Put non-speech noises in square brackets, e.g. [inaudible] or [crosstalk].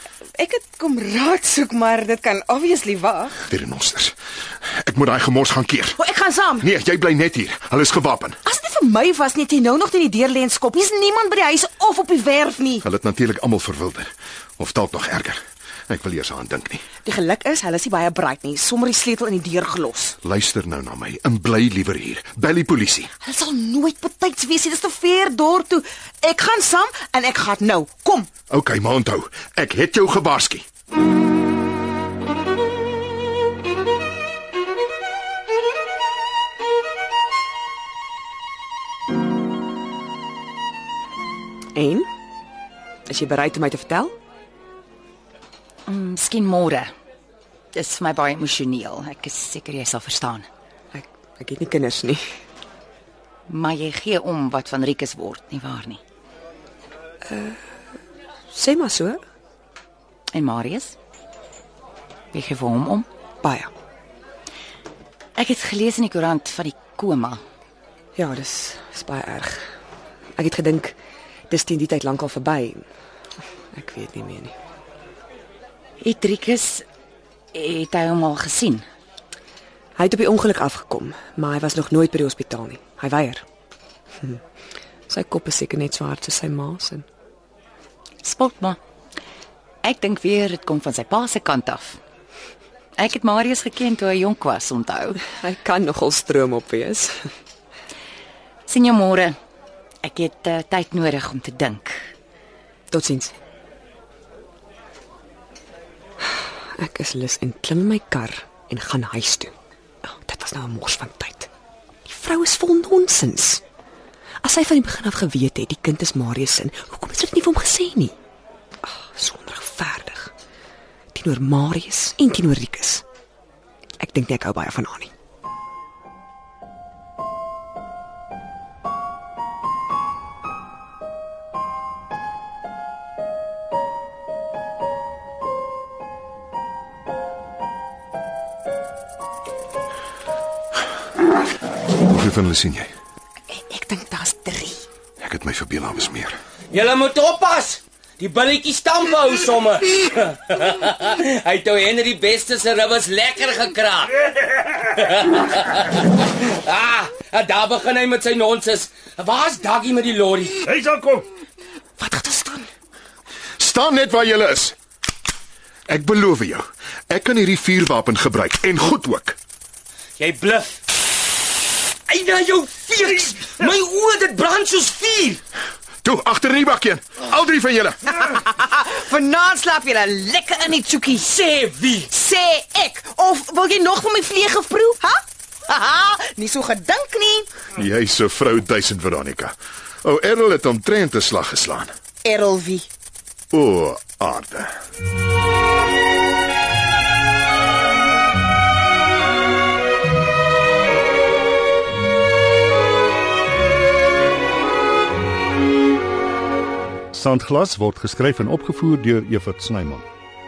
Ek het kom raad soek, maar dit kan obviously wag. Weer in ons. Ek moet daai gemors gaan keer. Oh, ek gaan saam. Nee, jy bly net hier. Hulle is gewapen. As dit nie vir my was nie, het jy nou nog nie die deur lê en skop. Hier's niemand by die huis of op die werf nie. Hulle het natuurlik almal verwilder of dalk nog erger. Ek wil eers aan dink nie. Die geluk is, hulle is nie baie braait nie. Sommer die sleutel in die deur gelos. Luister nou na my. En bly liewer hier. Bel die polisie. Hulle sal nooit betyds wees nie. Dis te ver dor toe. Ek gaan saam en ek gaan nou. Kom. OK, maar onthou, ek het jou gewaarsku. En is jy bereid om my te vertel? Mm, Miskien môre. Dis vir my baie emosioneel. Ek is seker jy sal verstaan. Ek ek het nie kinders nie. Maar jy gee om wat van Rikus word, nie waar nie? Eh, Sê maar so, En Marius? Jy gee vir hom om. baie. Ek het gelees in die koerant van die koma. Ja, dis is baie erg. Ek het gedink dis teen die tyd lankal verby. Ek weet nie meer nie. Etrikus het hy hom al gesien. Hy het op die ongeluk afgekom, maar hy was nog nooit by die hospitaal nie. Hy weier. Hm. Sy kop is seker net swaar soos sy ma se. Spot maar. Ek dink weer dit kom van sy pa se kant af. Ek het Marius geken toe hy jonk was, onthou. Hy kan nogal stroom op wees. Sien jou môre. Ek het uh, tyd nodig om te dink. Totsiens. Ek is lus en klim in my kar en gaan huis toe. Oh, dit was nou 'n mors van tyd. Die vrou is vol nonsens. As sy van die begin af geweet het die kind is Marius se, hoekom het sy dit nie vir hom gesê nie? Ag, oh, so onregverdig. Teenoor Marius en teenoor Rikus. Ek dink nie ek hou baie van haar nie. Hoeveel van hulle sien jy? Ek dink daar's 3. Ek het my verbeel daar was meer. Julle moet oppas. Die billetjie stamp hou [laughs] sommer. Hy het ou Henry Beste se ribbes lekker gekraak. [laughs] ah, en daar begin hy met sy nonsens. Waar's Daggie met die lorry? Hy sal kom. Wat gaan ons doen? Staan net waar jy is. Ek beloof jou, ek kan hierdie vuurwapen gebruik en goed ook. Jy bluf. Eina jou feeks. My oë dit brand soos vuur. Toe agter in die bakkie. Al drie van julle. Ah, Vanaand slaap jy lekker in die tsoekie, Sê wie? sê ek. Of wil jy nog van my vliege proef, ha? Haha, nie so gedink nie. Jy's 'n vrou duisend Veronica. Ou Errol het omtrent 'n slag geslaan. Errol wie? O, aarde. Sandglas word geskryf en opgevoer deur Evert Snyman.